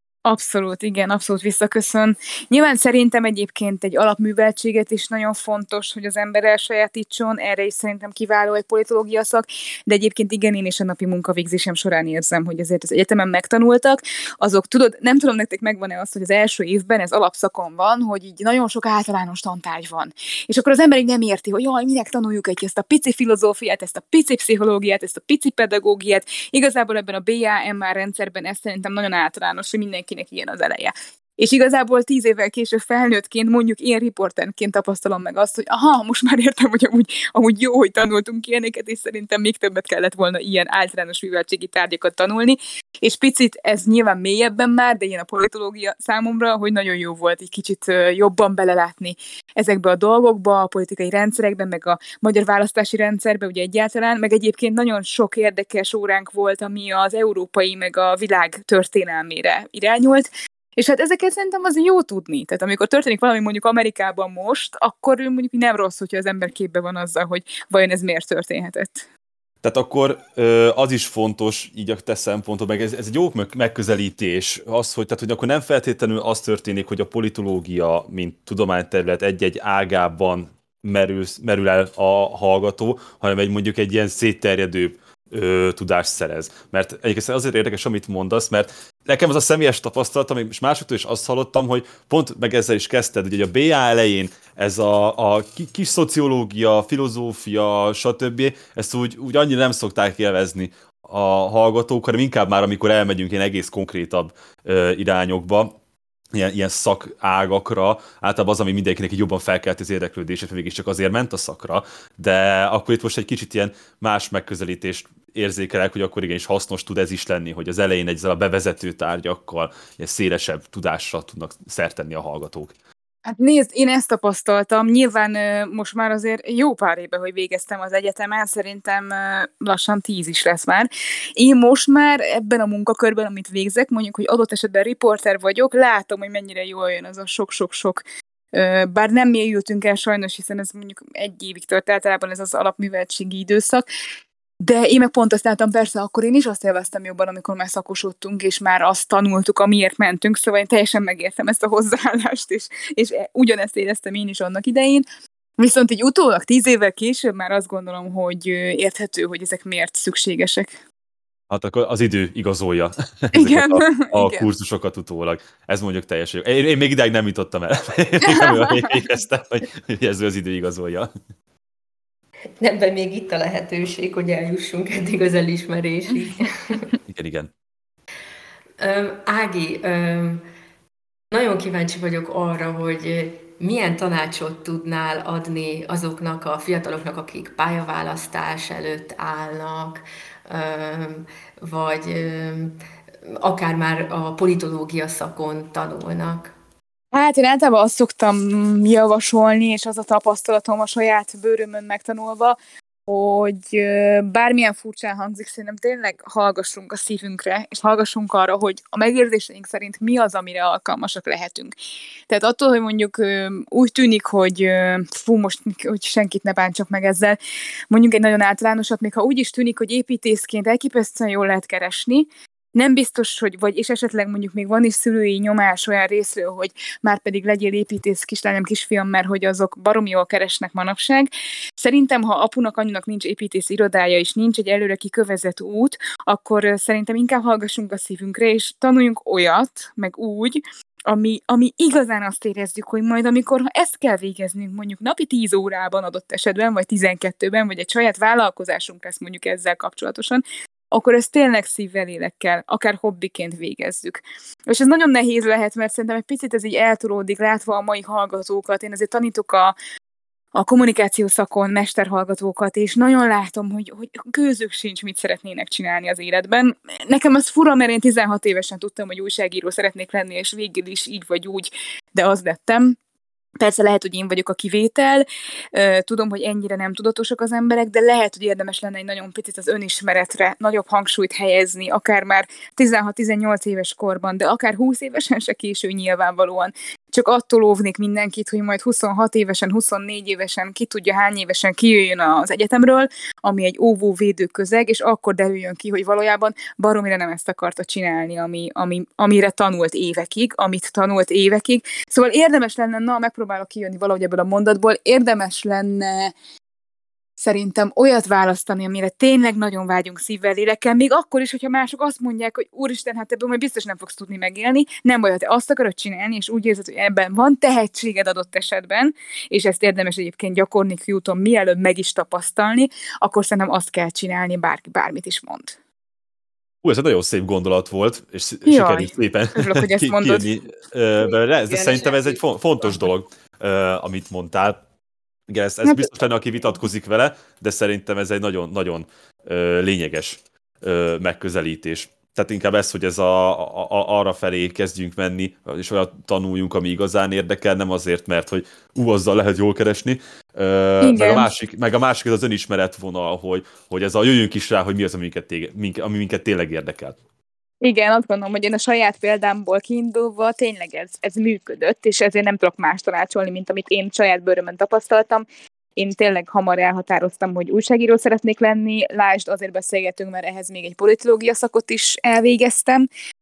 Abszolút, igen, abszolút visszaköszön. Nyilván szerintem egyébként egy alapműveltséget is nagyon fontos, hogy az ember elsajátítson, erre is szerintem kiváló egy politológia szak, de egyébként igen, én is a napi munkavégzésem során érzem, hogy azért az egyetemen megtanultak, azok, tudod, nem tudom nektek megvan-e az, hogy az első évben ez alapszakon van, hogy így nagyon sok általános tantárgy van. És akkor az ember így nem érti, hogy jaj, minek tanuljuk egy ezt a pici filozófiát, ezt a pici pszichológiát, ezt a pici pedagógiát. Igazából ebben a BAMR rendszerben ez szerintem nagyon általános, hogy mindenki mindenkinek ilyen az eleje. És igazából tíz évvel később felnőttként, mondjuk én riporterként tapasztalom meg azt, hogy aha, most már értem, hogy amúgy, amúgy jó, hogy tanultunk ilyeneket, és szerintem még többet kellett volna ilyen általános műveltségi tárgyakat tanulni. És picit ez nyilván mélyebben már, de ilyen a politológia számomra, hogy nagyon jó volt egy kicsit jobban belelátni ezekbe a dolgokba, a politikai rendszerekben, meg a magyar választási rendszerbe, ugye egyáltalán, meg egyébként nagyon sok érdekes óránk volt, ami az európai, meg a világ történelmére irányult, És hát ezeket szerintem az jó tudni. Tehát amikor történik valami mondjuk Amerikában most, akkor mondjuk nem rossz, hogyha az ember képbe van azzal, hogy vajon ez miért történhetett. Tehát akkor az is fontos, így a te szempontod, meg ez, ez egy jó megközelítés, az, hogy, tehát, hogy akkor nem feltétlenül az történik, hogy a politológia, mint tudományterület egy-egy ágában merül, merül el a hallgató, hanem egy mondjuk egy ilyen szétterjedő ö, tudást szerez. Mert egyébként azért érdekes, amit mondasz, mert nekem az a személyes tapasztalatom, és másoktól is azt hallottam, hogy pont meg ezzel is kezdted, hogy a BA elején ez a, a kis szociológia, filozófia, stb. ezt úgy, úgy annyira nem szokták élvezni a hallgatók, hanem inkább már, amikor elmegyünk ilyen egész konkrétabb ö, irányokba, ilyen, ilyen szakágakra, általában az, ami mindenkinek így jobban felkelt az érdeklődését, mégis csak azért ment a szakra, de akkor itt most egy kicsit ilyen más megközelítést érzékelek, hogy akkor igenis hasznos tud ez is lenni, hogy az elején ezzel a bevezető tárgyakkal ilyen szélesebb tudásra tudnak szertenni a hallgatók. Hát nézd, én ezt tapasztaltam. Nyilván most már azért jó pár éve, hogy végeztem az egyetemen, szerintem lassan tíz is lesz már. Én most már ebben a munkakörben, amit végzek, mondjuk, hogy adott esetben riporter vagyok, látom, hogy mennyire jól jön az a sok-sok-sok bár nem mélyültünk el sajnos, hiszen ez mondjuk egy évig tört általában ez az alapműveltségi időszak, de én meg pont azt láttam, persze, akkor én is azt élveztem jobban, amikor már szakosodtunk, és már azt tanultuk, amiért mentünk, szóval én teljesen megértem ezt a hozzáállást, és, és e, ugyanezt éreztem én is annak idején. Viszont így utólag, tíz évvel később már azt gondolom, hogy érthető, hogy ezek miért szükségesek. Hát akkor az idő igazolja igen, a, a igen. kurzusokat utólag. Ez mondjuk teljesen jó. Én, én még ideig nem jutottam el. Én nem éreztem, hogy ez az idő igazolja. Nem, még itt a lehetőség, hogy eljussunk eddig az elismerésig. igen, igen. Um, Ági, um, nagyon kíváncsi vagyok arra, hogy milyen tanácsot tudnál adni azoknak a fiataloknak, akik pályaválasztás előtt állnak, vagy akár már a politológia szakon tanulnak? Hát én általában azt szoktam javasolni, és az a tapasztalatom a saját bőrömön megtanulva, hogy bármilyen furcsán hangzik, szerintem tényleg hallgassunk a szívünkre, és hallgassunk arra, hogy a megérzéseink szerint mi az, amire alkalmasak lehetünk. Tehát attól, hogy mondjuk úgy tűnik, hogy fú, most hogy senkit ne bántsak meg ezzel, mondjuk egy nagyon általánosat, még ha úgy is tűnik, hogy építészként elképesztően jól lehet keresni, nem biztos, hogy, vagy és esetleg mondjuk még van is szülői nyomás olyan részről, hogy már pedig legyél építész kislányom, kisfiam, mert hogy azok baromi jól keresnek manapság. Szerintem, ha apunak, anyunak nincs építész irodája, és nincs egy előre kikövezett út, akkor szerintem inkább hallgassunk a szívünkre, és tanuljunk olyat, meg úgy, ami, ami igazán azt érezzük, hogy majd amikor ha ezt kell végeznünk, mondjuk napi 10 órában adott esetben, vagy 12-ben, vagy egy saját vállalkozásunk lesz mondjuk ezzel kapcsolatosan, akkor ezt tényleg szívvel, lélekkel, akár hobbiként végezzük. És ez nagyon nehéz lehet, mert szerintem egy picit ez így eltolódik, látva a mai hallgatókat. Én azért tanítok a, a kommunikáció szakon mesterhallgatókat, és nagyon látom, hogy, hogy gőzük sincs, mit szeretnének csinálni az életben. Nekem az fura, mert én 16 évesen tudtam, hogy újságíró szeretnék lenni, és végül is így vagy úgy, de az lettem. Persze lehet, hogy én vagyok a kivétel, tudom, hogy ennyire nem tudatosak az emberek, de lehet, hogy érdemes lenne egy nagyon picit az önismeretre nagyobb hangsúlyt helyezni, akár már 16-18 éves korban, de akár 20 évesen se késő nyilvánvalóan csak attól óvnék mindenkit, hogy majd 26 évesen, 24 évesen, ki tudja hány évesen kijöjjön az egyetemről, ami egy óvó-védő közeg, és akkor derüljön ki, hogy valójában baromira nem ezt akarta csinálni, ami, ami, amire tanult évekig, amit tanult évekig. Szóval érdemes lenne, na, megpróbálok kijönni valahogy ebből a mondatból, érdemes lenne szerintem olyat választani, amire tényleg nagyon vágyunk szívvel, lélekkel, még akkor is, hogyha mások azt mondják, hogy úristen, hát ebből majd biztos nem fogsz tudni megélni, nem ha te azt akarod csinálni, és úgy érzed, hogy ebben van tehetséged adott esetben, és ezt érdemes egyébként gyakorni úton mielőbb meg is tapasztalni, akkor szerintem azt kell csinálni, bárki bármit is mond. Ú, ez egy nagyon szép gondolat volt, és Jaj, sikerült szépen örülök, hogy ezt mondod. Kírni, de szerintem ez egy fontos dolog, amit mondtál igen, ez, ez hát, biztos lenne, aki vitatkozik vele, de szerintem ez egy nagyon-nagyon lényeges ö, megközelítés. Tehát inkább ez, hogy ez a, a, a, arra felé kezdjünk menni, és olyan tanuljunk, ami igazán érdekel, nem azért, mert hogy ú, azzal lehet jól keresni. Ö, meg, a másik, meg a másik az az önismeret vonal, hogy, hogy ez a jöjjünk is rá, hogy mi az, ami minket, tége, ami minket tényleg érdekel. Igen, azt gondolom, hogy én a saját példámból kiindulva tényleg ez, ez működött, és ezért nem tudok más tanácsolni, mint amit én saját bőrömön tapasztaltam. Én tényleg hamar elhatároztam, hogy újságíró szeretnék lenni, lásd, azért beszélgetünk, mert ehhez még egy politológia szakot is elvégeztem,